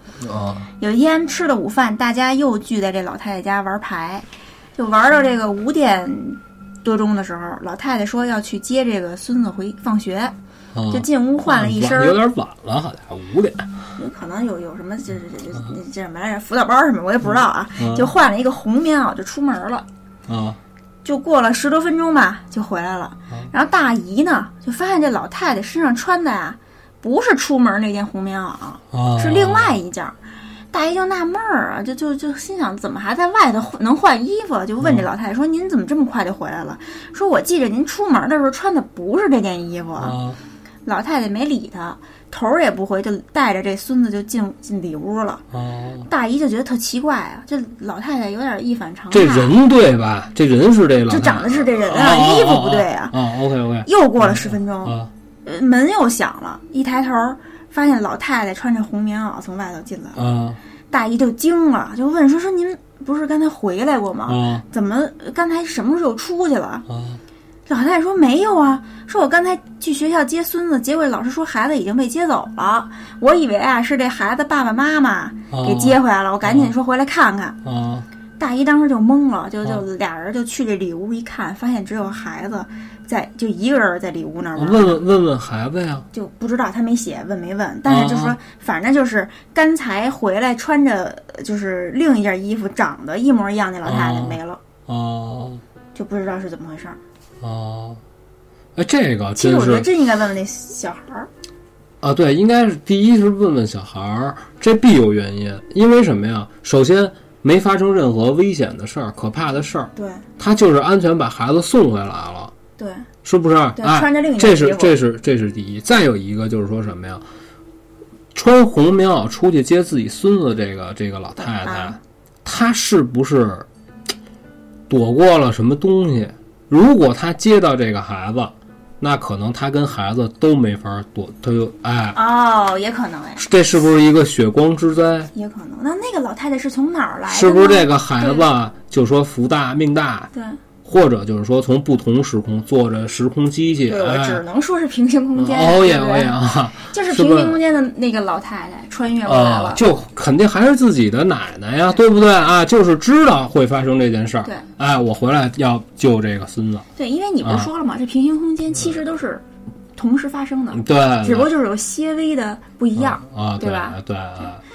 啊，有一天吃了午饭，大家又聚在这老太太家玩牌，就玩到这个五点多钟的时候，老太太说要去接这个孙子回放学，啊就进屋换了一身儿晚有点晚了，好家伙，五点有可能有有什么这这这这这什么来着辅导班儿什么，我也不知道啊嗯，就换了一个红棉袄就出门了。啊就过了十多分钟吧，就回来了。然后大姨呢，就发现这老太太身上穿的啊，不是出门那件红棉袄，啊，是另外一件儿。大姨就纳闷儿啊，就就就心想，怎么还在外头换能换衣服？就嗯问这老太太说：“您怎么这么快就回来了？”说：“我记着您出门的时候穿的不是这件衣服。”啊老太太没理他，头儿也不回，就带着这孙子就进进里屋了。啊，大姨就觉得特奇怪啊，这老太太有点一反常态。这人对吧？这人是这老太太，就长得是这人啊哦哦衣服不对啊哦哦，OK OK 又过了十分钟，啊呃门又响了，一抬头发现老太太穿着红棉袄从外头进来了，啊大姨就惊了，就问说说您不是刚才回来过吗？啊怎么刚才什么时候出去了？啊老太太说没有啊，说我刚才去学校接孙子，结果老师说孩子已经被接走了，我以为啊是这孩子爸爸妈妈哦给接回来了，我赶紧说回来看看。啊大姨当时就懵了，就就哦俩人就去这里屋一看，发现只有孩子在，就一个人在里屋那儿玩。问问问问孩子呀，就不知道他没写问没问，但是就说啊反正就是刚才回来穿着就是另一件衣服，长得一模一样那老太太啊没了，啊就不知道是怎么回事儿。啊，哎，这个其实真我是觉得真应该问问那小孩儿，啊，对，应该是第一是问问小孩儿，这必有原因，因为什么呀？首先没发生任何危险的事儿、可怕的事儿，对他就是安全把孩子送回来了，对，是不是？对哎，穿着另一件这衣是服这是这是第一。再有一个就是说什么呀？穿红棉袄出去接自己孙子，这个这个老太太啊，她是不是嘖躲过了什么东西？如果她接到这个孩子，那可能她跟孩子都没法躲，她就哎，哦，也可能哎，这是不是一个血光之灾？也可能。那那个老太太是从哪儿来的呢？是不是这个孩子就说福大命大，对或者就是说从不同时空坐着时空机器？对，我哎，只能说是平行空间，哦耶对不哦对耶 啊就是是平不是行空间的那个老太太穿越过来啊了！，就肯定还是自己的奶奶呀，对不对啊？就是知道会发生这件事儿对，哎，我回来要救这个孙子，对，因为你不啊是说了吗？这平行空间其实都是同时发生的，对，啊只不过就是有些微的不一样，啊，对吧对对啊